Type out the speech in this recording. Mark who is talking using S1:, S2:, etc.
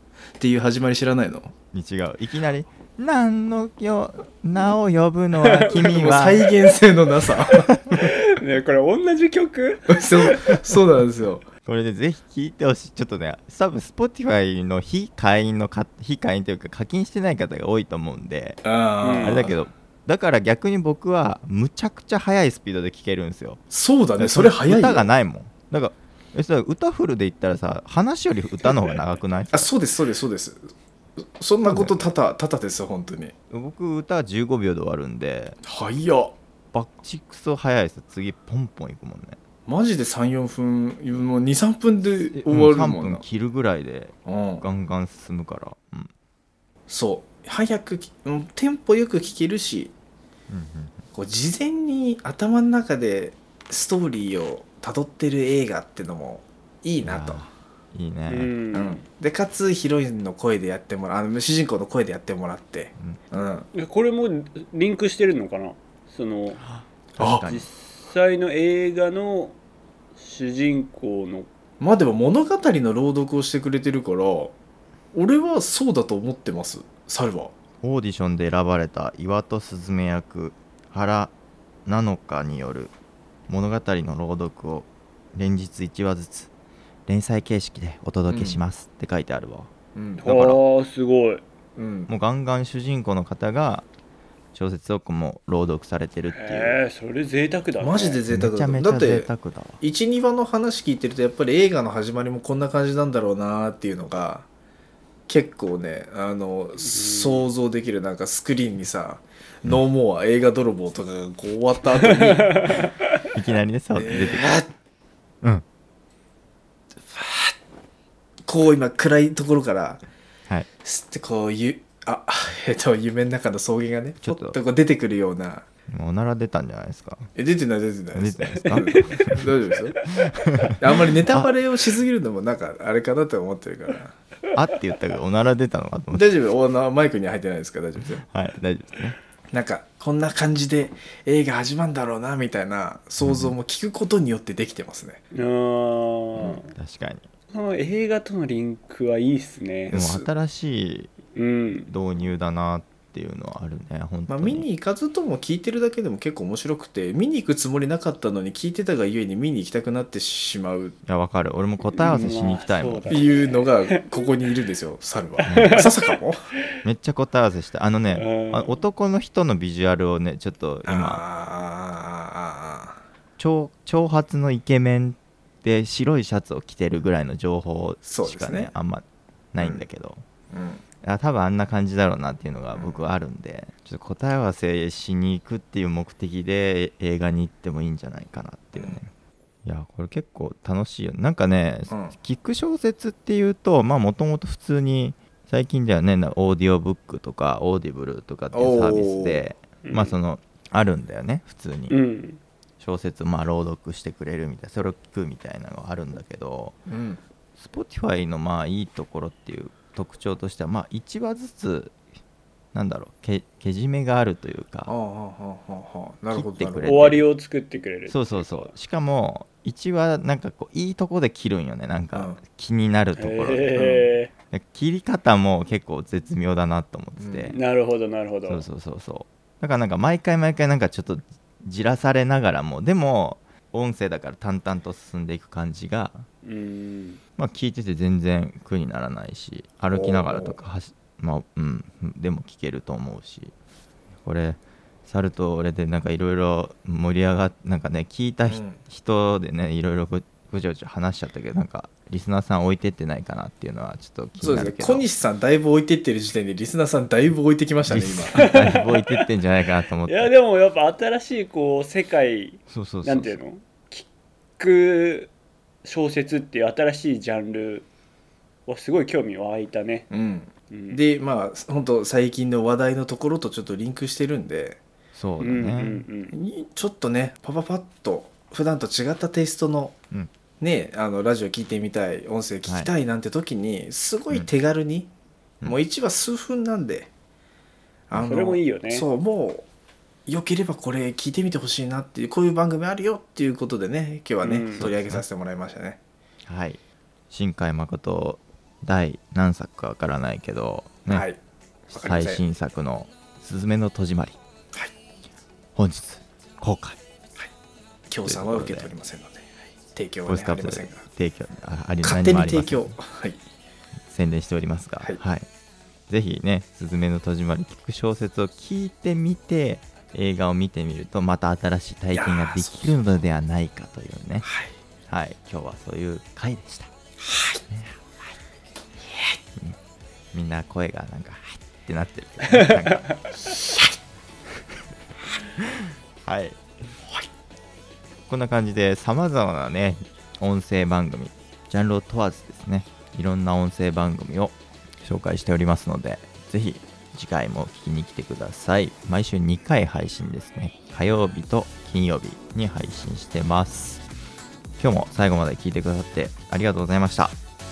S1: っていう始まり知らないの
S2: ら違ういきなり「何のよ名を呼ぶのは君
S1: もう
S2: は」
S1: 再現性のなさ
S3: ねこれ同じ曲
S1: そうそうなんですよ
S2: これでぜひ聞いてほしいちょっとね多分 Spotify の非会員のか非会員というか課金してない方が多いと思うんで
S1: あ
S3: うん
S2: あれだけどだから逆に僕はむちゃくちゃ速いスピードで聴けるんですよ
S1: そうだねそれ早いよ
S2: 歌がないもんだからえそれ歌フルで言ったらさ話より歌の方が長くない
S1: あそうですそうですそうですそんなこと多々多々ですよ本当に
S2: 僕歌は15秒で終わるんで
S1: 早っ
S2: バッチクソ速いです次ポンポンいくもんね
S1: マジで34分もう23分で終わるも
S2: 3
S1: ん
S2: 分
S1: な
S2: 切るぐらいで
S1: うん
S2: ガンガン進むから、うん
S1: そう早くきうんテンポよく聴けるしこう事前に頭の中でストーリーをたどってる映画ってのもいいなと
S2: いやいいね、
S3: う
S1: うんん、でかつヒロインの声でやってもらうあの主人公の声でやってもらって、うん、
S3: これもリンクしてるのかなその
S2: 確かに
S3: 実際の映画の主人公の
S1: まあでも物語の朗読をしてくれてるから俺はそうだと思ってますサルは
S2: オーディションで選ばれた岩戸鈴芽役原菜乃香による物語の朗読を連日1話ずつ連載形式でお届けしますって書いてあるわ、
S1: うん
S3: ああーすごい
S1: うん
S2: もうガンガン主人公の方が小説をもう朗読されてるっていう
S3: へえそれ贅沢だね
S1: マジで贅沢
S2: めち
S1: だ
S2: ゃ
S1: と思
S2: め
S1: う
S2: ち
S1: だ
S2: ゃ
S1: っ
S2: 贅沢
S1: て
S2: だわ
S1: 12話の話聞いてるとやっぱり映画の始まりもこんな感じなんだろうなっていうのが結構ねあの想像できるなんかスクリーンにさ「ノーモア映画泥棒」とかがこう終わった 後に「
S2: いきなりねそう出てくる、
S1: えー
S2: うん
S1: こう今暗いところから
S2: はい
S1: すってこうゆあえっと夢の中の草原がね
S2: ち
S1: ち
S2: ょ
S1: ょ
S2: っ
S1: っ
S2: と
S1: とこう出てくるような
S2: もうおなら出たんじゃないですか
S1: え出てない出てない
S2: 出てないですか
S1: 大丈夫ですよあんまりネタバレをしすぎるのもなんかあれかなと思ってるから
S2: あって言ったけどおなら出たのかと思って
S1: 大丈夫おなマイクには入ってないですか大丈夫ですよ
S2: はい大丈夫ですね
S1: なんかこんな感じで映画始まるんだろうなみたいな想像も聞くことによってできてますね、
S3: あー
S2: 確かに
S3: この映画とのリンクはいいっすね
S2: でも新しい
S3: うん
S2: 導入だなっていうのはあるね本
S1: ま
S2: 当
S1: あ、
S2: に、
S1: 見に行かずとも聞いてるだけでも結構面白くて見に行くつもりなかったのに聞いてたがゆえに見に行きたくなってしまう
S2: いやわかる俺も答え合わせしに行きたいもん、
S3: うんまあそうだ
S1: いうのがここにいるんですよ猿はささかも
S2: めっちゃ答え合わせしたあの
S3: う
S2: ね
S3: ん
S2: あ男の人のビジュアルをねちょっと今
S1: ああ
S2: 長長髪のイケメンで白いシャツを着てるぐらいの情報
S1: そう
S2: し
S1: で
S2: か
S1: す
S2: ね
S1: ね
S2: あんまないんだけど、
S1: うん
S2: あ多分あんな感じだろうなっていうのが僕はあるんで、ちょっと答え合わせしに行くっていう目的で映画に行ってもいいんじゃないかなっていうね、いやこれ結構楽しいよなんかね、
S1: うん
S2: 聞く小説っていうとまあもともと普通に最近ではねなオーディオブックとかオーディブルとかっていうサービスで
S3: おー
S2: まあ
S3: うん
S2: その、あるんだよね普通に、
S3: うん
S2: 小説をまあ朗読してくれるみたいなそれを聞くみたいなのがあるんだけど、
S1: うん、
S2: Spotify のまあいいところっていう特徴としてはまあ1話ずつなんだろうけけじめがあるという
S1: ああ
S2: か
S1: ああああなるほ
S2: 切って
S1: ど
S2: く
S1: な
S2: れ
S1: る
S3: 終わりを作ってくれる
S2: そうそうそうしかも1話なんかこういいとこで切るんよねなん
S1: うん
S2: か気になるところで
S3: へ
S2: で切り方も結構絶妙だなと思って
S3: え
S2: て、
S3: なるほどなるほど
S2: そうそうそうそうだからなんか毎回毎回なんかちょっとじらされながらもでも音声だから淡々と進んでいく感じが
S3: うん
S2: まあ、聞いてて全然苦にならないし歩きながらとか走まあうんでも聞けると思うしこれ猿と俺でなんかいろいろ盛り上がっなんかね聞いたひ、
S1: うん
S2: 人でねいろいろこうごちゃごちゃ話しちゃったけどなんかリスナーさん置いてってないかなっていうのはちょっと気
S1: そう
S2: にな
S1: ですね
S2: るけど
S1: 小西さんだいぶ置いてってる時点でリスナーさんだいぶ置いてきましたね
S2: リス
S1: 今
S2: ナーさんだい ぶ置いてってんじゃないかなと思っ
S3: い
S2: て
S3: やでもやっぱ新しいこう世界
S2: そうそうそ
S3: な
S2: う
S3: んていうのキック小説っていう新しいジャンルはすごい興味湧いたね、
S1: うん
S3: うん、
S1: でまあ本当最近の話題のところとちょっとリンクしてるんで
S2: そううんだ
S3: うんう
S2: ね
S3: ん
S1: にちょっとねパパパッと普段と違ったテイストの、
S2: うん
S1: ねあのラジオ聞いてみたい音声聞きたいなんて時に、すごい手軽に、
S2: うん
S1: もう1話数分なんで、
S3: それもいいよね
S1: そうもうよければこれ聞いてみてほしいなっていうこういう番組あるよっていうことでね今日はね、
S3: うん
S1: 取り上げさせてもらいましたね。
S2: はい新海誠第何作かわからないけど、ね
S1: はいわか
S2: 最
S1: りません
S2: 新作の「すずめの戸締まり」
S1: はい
S2: 本日公開
S1: 協賛は受けておりませんので、はい提供は、
S2: ボイス、
S1: ねあ
S2: カ
S1: り
S2: プ
S1: ま
S2: セ
S1: せん
S2: ル
S1: が
S2: 提供ああり
S1: 勝手
S2: 何も
S1: に
S2: ありませ
S1: 提
S2: ん
S1: 供はい
S2: 宣伝しておりますが、
S1: はい
S2: ぜひね「すずめの戸締まり」聞く小説を聞いてみて映画を見てみるとまた新しい体験ができるのではないかというね
S1: は
S2: は
S1: い
S2: い今日はそういう回でした
S1: はい
S2: みんな声がなんかはいってなってるけどねなんかはいこんな感じでさまざまなね音声番組ジャンルを問わずですねいろんな音声番組を紹介しておりますのでぜひ次回も聞きに来てください毎週2回配信ですね火曜日と金曜日に配信してます今日も最後まで聞いてくださってありがとうございました